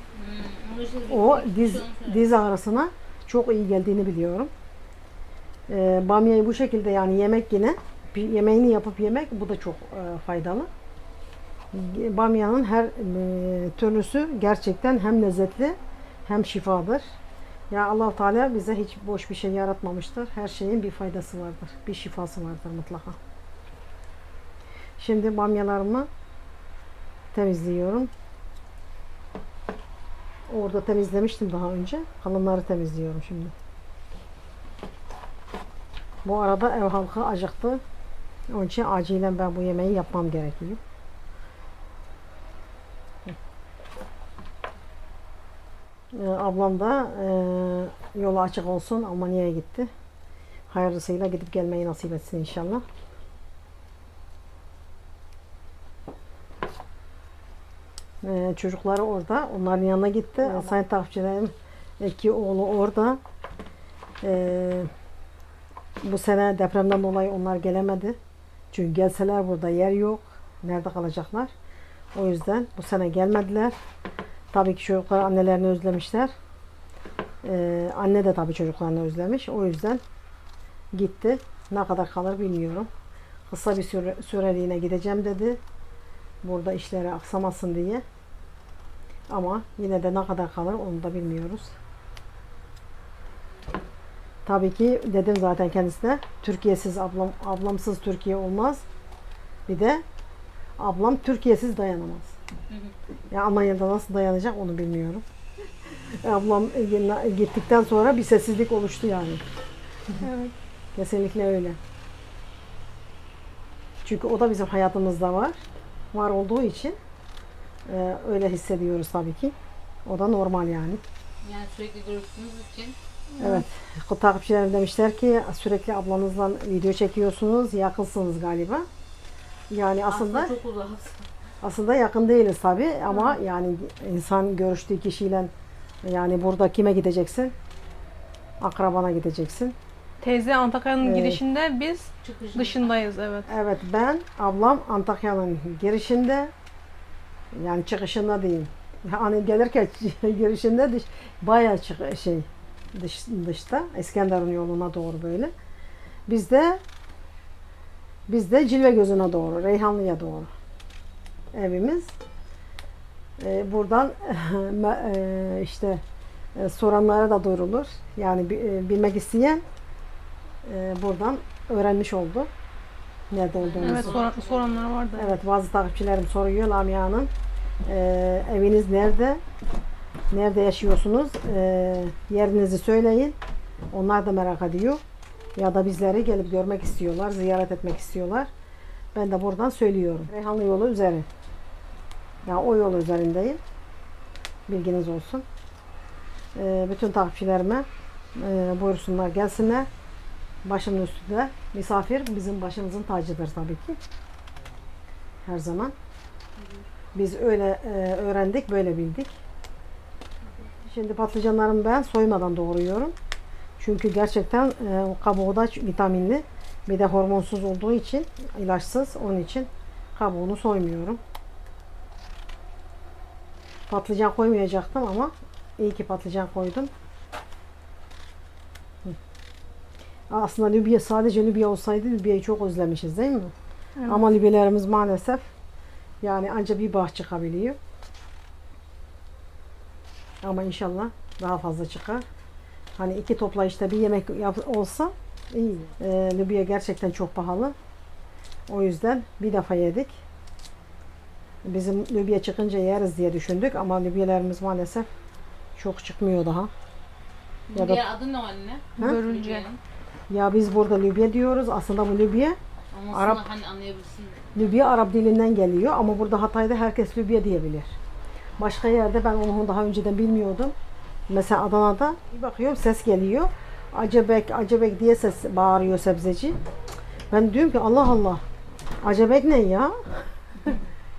Hmm, O diz diz ağrısına çok iyi geldiğini biliyorum. Ee, bamyayı bu şekilde yani yemek yine yemeğini yapıp yemek bu da çok e, faydalı. Bamyanın her e, türlüsü gerçekten hem lezzetli hem şifadır. Ya Allah Teala bize hiç boş bir şey yaratmamıştır. Her şeyin bir faydası vardır. Bir şifası vardır mutlaka. Şimdi bamyalarımı temizliyorum. Orada temizlemiştim daha önce. Kalınları temizliyorum şimdi. Bu arada ev halkı acıktı. Onun için acilen ben bu yemeği yapmam gerekiyor. Ee, ablam da e, yolu açık olsun Almanya'ya gitti. Hayırlısıyla gidip gelmeyi nasip etsin inşallah. Ee, çocukları orada. Onların yanına gitti. Ee, sayın takipçilerim iki oğlu orada. Ee, bu sene depremden dolayı onlar gelemedi. Çünkü gelseler burada yer yok. Nerede kalacaklar? O yüzden bu sene gelmediler. Tabii ki çocuklar annelerini özlemişler. Ee, anne de tabii çocuklarını özlemiş. O yüzden gitti. Ne kadar kalır bilmiyorum. Kısa bir süre, süreliğine gideceğim dedi. Burada işleri aksamasın diye. Ama yine de ne kadar kalır onu da bilmiyoruz. Tabii ki dedim zaten kendisine Türkiye'siz ablam ablamsız Türkiye olmaz. Bir de ablam Türkiye'siz dayanamaz. Ya Almanya'da nasıl dayanacak onu bilmiyorum. Ablam e, gittikten sonra bir sessizlik oluştu yani. Evet. Kesinlikle öyle. Çünkü o da bizim hayatımızda var. Var olduğu için e, öyle hissediyoruz tabii ki. O da normal yani. Yani sürekli görüştüğünüz için Evet. Takipçilerim demişler ki sürekli ablanızla video çekiyorsunuz. Yakınsınız galiba. Yani aslında aslında çok uzak. aslında yakın değiliz tabii ama yani insan görüştüğü kişiyle yani burada kime gideceksin? Akrabana gideceksin. Teyze Antakya'nın Evet. girişinde biz Çıkışında. dışındayız evet. Evet ben ablam Antakya'nın girişinde yani çıkışında değil. Hani gelirken girişinde dış, bayağı çık, şey dış, dışta İskenderun yoluna doğru böyle. Biz de biz de Cilve Gözü'ne doğru, Reyhanlı'ya doğru evimiz. e, buradan e, işte e, soranlara da duyurulur. Yani e, bilmek isteyen e, buradan öğrenmiş oldu. Nerede olduğumuzu. Evet soran, soranlar vardı. Evet bazı takipçilerim soruyor Lamia Hanım. e, eviniz nerede? Nerede yaşıyorsunuz? E, yerinizi söyleyin. Onlar da merak ediyor. Ya da bizleri gelip görmek istiyorlar, ziyaret etmek istiyorlar. Ben de buradan söylüyorum. Reyhanlı yolu üzeri. Ya o yol üzerindeyim. Bilginiz olsun. E, bütün takipçilerime e, buyursunlar gelsinler. Başımın üstünde misafir bizim başımızın tacıdır tabii ki. Her zaman. Biz öyle e, öğrendik, böyle bildik. Şimdi patlıcanlarımı ben soymadan doğruyorum. Çünkü gerçekten e, kabuğu da vitaminli. Bir de hormonsuz olduğu için, ilaçsız. Onun için kabuğunu soymuyorum. Patlıcan koymayacaktım ama iyi ki patlıcan koydum. Aslında Libya sadece Libya olsaydı Libya'yı çok özlemişiz değil mi? Evet. Ama Libyalarımız maalesef yani anca bir bağ çıkabiliyor. Ama inşallah daha fazla çıkar. Hani iki toplayışta bir yemek olsa iyi. Ee, Libya gerçekten çok pahalı. O yüzden bir defa yedik. Bizim Libya çıkınca yeriz diye düşündük ama Libyalarımız maalesef çok çıkmıyor daha. Ya da- adı ne anne? Ha? Libya'nın. Ya biz burada Libya diyoruz. Aslında bu Libya Ama Arap- hani anlayabilsin. Libya Arap dilinden geliyor ama burada Hatay'da herkes Libya diyebilir. Başka yerde ben onu daha önceden bilmiyordum. Mesela Adana'da bir bakıyorum ses geliyor. Acebek, acebek diye ses bağırıyor sebzeci. Ben diyorum ki Allah Allah. Acebek ne ya?